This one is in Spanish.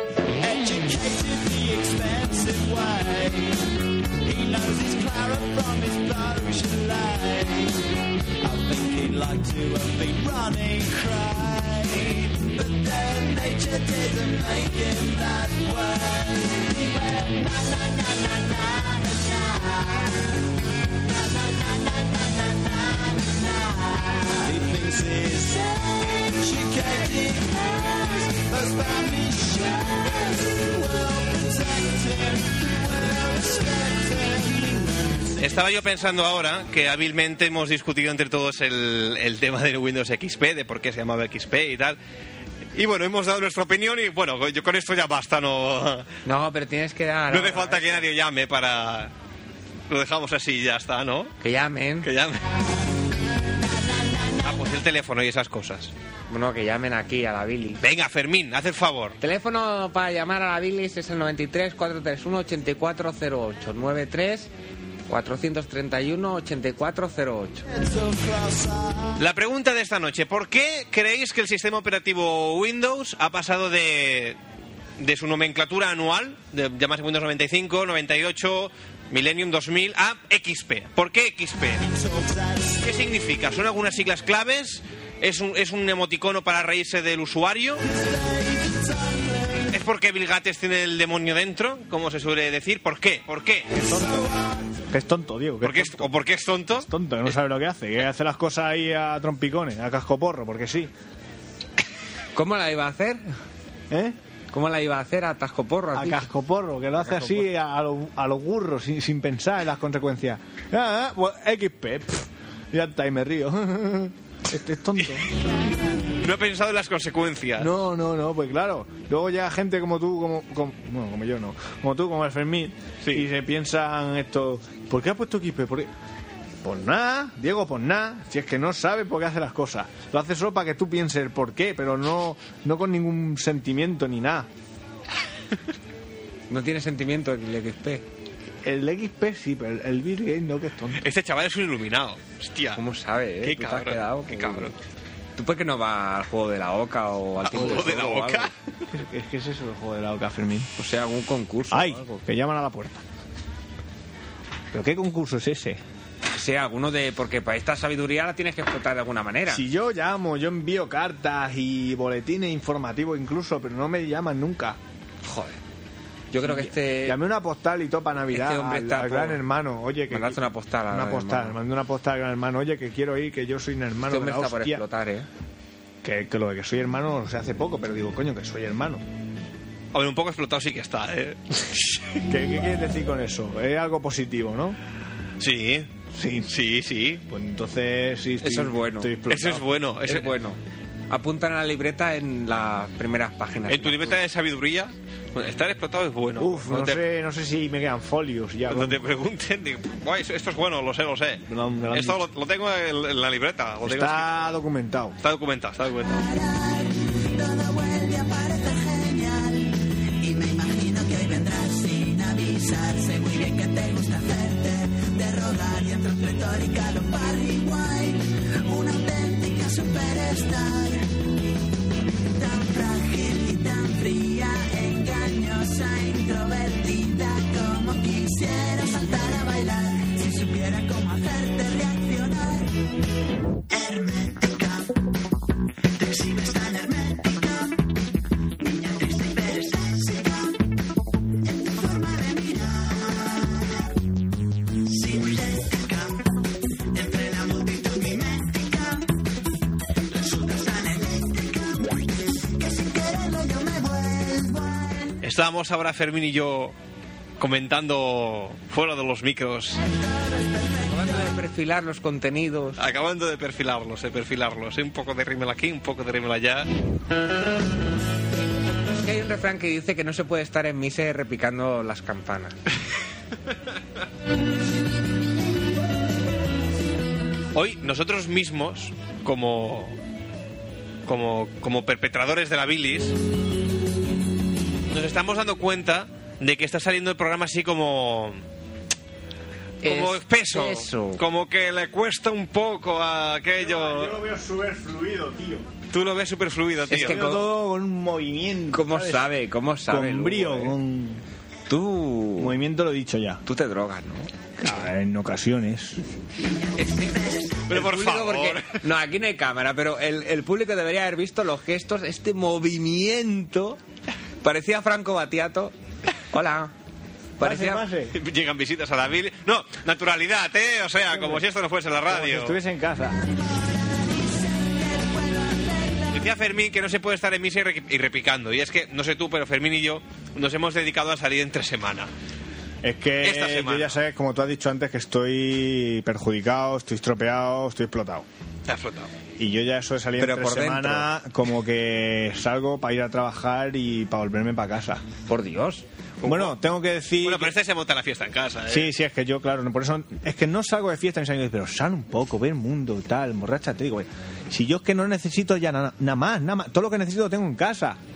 Educated the expensive way, he knows his Clara from his Beaujolais. I think he'd like to have been running cray, but then nature didn't make him that way. He went na na na na na na na na na na na na na na. He thinks he's educated, those Spanish shows will protect him, will respect him. Estaba yo pensando ahora que hábilmente hemos discutido entre todos el, el tema del Windows XP, de por qué se llamaba XP y tal. Y bueno, hemos dado nuestra opinión y bueno, yo con esto ya basta, no, No, pero tienes que dar. no hace falta que nadie llame para... Lo dejamos así y ya está, ¿no? Que llamen. Que llame. Ah, pues el teléfono y esas cosas. Bueno, que llamen aquí a la Billy. Venga, Fermín, haz el favor. Teléfono para llamar a la Bilis es el 93 431 8408 93 431 8408. La pregunta de esta noche, ¿por qué creéis que el sistema operativo Windows ha pasado de, de su nomenclatura anual, de llamarse Windows 95, 98, Millennium 2000, a XP? ¿Por qué XP? ¿Qué significa? ¿Son algunas siglas claves? ¿Es un, es un emoticono para reírse del usuario? ¿Es porque Bill Gates tiene el demonio dentro, como se suele decir? ¿Por qué? ¿Por qué? Que es tonto, Diego. Que ¿Por qué es es, tonto. ¿O por qué es tonto? Es tonto, que no sabe lo que hace. Que hace las cosas ahí a trompicones, a cascoporro, porque sí. ¿Cómo la iba a hacer? ¿Eh? ¿Cómo la iba a hacer a Tascoporro? A cascoporro, que lo hace así a, a lo- a los burros, sin, sin pensar en las consecuencias. Ah, ah, bueno, XP. pf, ya está, y me río. Este es tonto. No he pensado en las consecuencias. No, no, no, pues claro. Luego llega gente como tú, como, como- bueno, como yo no, como tú, como el Fermín, Sí. y se piensan esto, ¿por qué ha puesto XP? ¿Por qué? Pues nada, Diego, pues nada, si es que no sabe por qué hace las cosas. Lo hace solo para que tú pienses el por qué, pero no, no con ningún sentimiento ni nada. No tiene sentimiento el XP. El XP sí, pero el, el Bill Gates no, que es tonto. Este chaval es un iluminado. Hostia. ¿Cómo sabe, eh? Qué Tú te has cabrón, quedado qué con- cabrón. ¿Tú por qué no vas al juego de la OCA o al tiempo ¿Juego de la juego o boca? algo? Es que es eso el juego de la OCA, Fermín. O sea, algún concurso. ¡Ay! o algo. Que llaman a la puerta. ¿Pero qué concurso es ese? O sea, alguno de. Porque para esta sabiduría la tienes que explotar de alguna manera. Si yo llamo, yo envío cartas y boletines informativos incluso, pero no me llaman nunca. Joder. Yo creo que este. Llamé una postal y todo para Navidad este hombre al, está al gran por- hermano. Oye, que Mandaste una postal al Una gran postal, hermano. mandé una postal al gran hermano. Oye, que quiero ir, que yo soy un hermano este hombre de la está por hostia. explotar, eh. Que, que lo de que soy hermano lo sé hace poco, pero digo, coño, que soy hermano. A ver, un poco explotado sí que está, ¿eh? ¿Qué, qué quieres decir con eso? Es algo positivo, ¿no? Sí, Sí. sí, sí. Pues entonces sí. estoy- Eso es bueno. estoy Eso explotado. es bueno. Es Ese- bueno. Apuntan a la libreta en las primeras páginas. En tu libreta de sabiduría, bueno, estar explotado es bueno. Uf, Cuando no, te, sé, no sé si me quedan folios ya. cuando te pregunten, digo, "Guay, esto es bueno, lo sé, lo sé. Me lo han- me lo han Esto lo, lo tengo en, en la libreta. lo tengo escrito. Está documentado. está documentado, está documentado. Todo vuelve a parecer genial Y me imagino que hoy vendrás sin avisar Sé muy bien que te gusta hacerte de rogar Y entre retórica lo guay Una auténtica superstar Tan frágil y tan fría Engañosa, introvertida Como quisiera saltar a bailar Si supiera cómo hacerte reaccionar Hermética te exhibes tan hermética, niña triste y persésica, en tu forma de mirar. Sintética, entre la multitud mimética, resultas tan eléctrica, que sin quererlo yo me vuelvo a Estábamos ahora Fermín y yo comentando fuera de los micros, Acabando de perfilar los contenidos. acabando de perfilarlos, de perfilarlos. ¿eh? Un poco de rímel aquí, un poco de rímel allá. Es que hay un refrán que dice que no se puede estar en mise repicando las campanas. Hoy nosotros mismos, como, como, como perpetradores de la bilis, nos estamos dando cuenta de que está saliendo el programa así como. Como espeso, Espeso. como que le cuesta un poco a aquello. veo súper fluido, tío. Tú lo ves superfluido, tío. Es que Veo todo con un movimiento. ¿Cómo ¿sabes? sabe? ¿Cómo sabe? Con Lugo, brío, eh? con Tú... movimiento lo he dicho ya. Tú te drogas, ¿no? Ah, en ocasiones. Pero El por público, favor. porque- no, aquí no hay cámara, pero el, el público debería haber visto los gestos, este movimiento. Parecía Franco Batiato. Hola. Parecía. Pase, pase. Llegan visitas a la vil. No, naturalidad, ¿eh? O sea, como si esto no fuese la Como si radio. estuviese en casa. Decía Fermín que no se puede estar en misa y re- y repicando. Y es que, no sé tú, pero Fermín y yo nos hemos dedicado a salir entre semana. Es que Esta semana. yo ya sabes, como tú has dicho antes, que estoy perjudicado, estoy estropeado, estoy explotado. Te has flotado. Y yo ya eso de salir Pero entre por semana, como que salgo para ir a trabajar y para volverme para casa. Por Dios. Bueno, tengo que decir... Bueno, pero que- este se monta la fiesta en casa, ¿eh? Sí, sí, es que yo, claro, no, por eso... Es que no salgo de fiesta, mis amigos dicen, pero sal un poco, ve el mundo, tal, morracha, te digo, "Oye, si yo es que no necesito ya na- nada más, nada más, todo lo que necesito lo tengo en casa.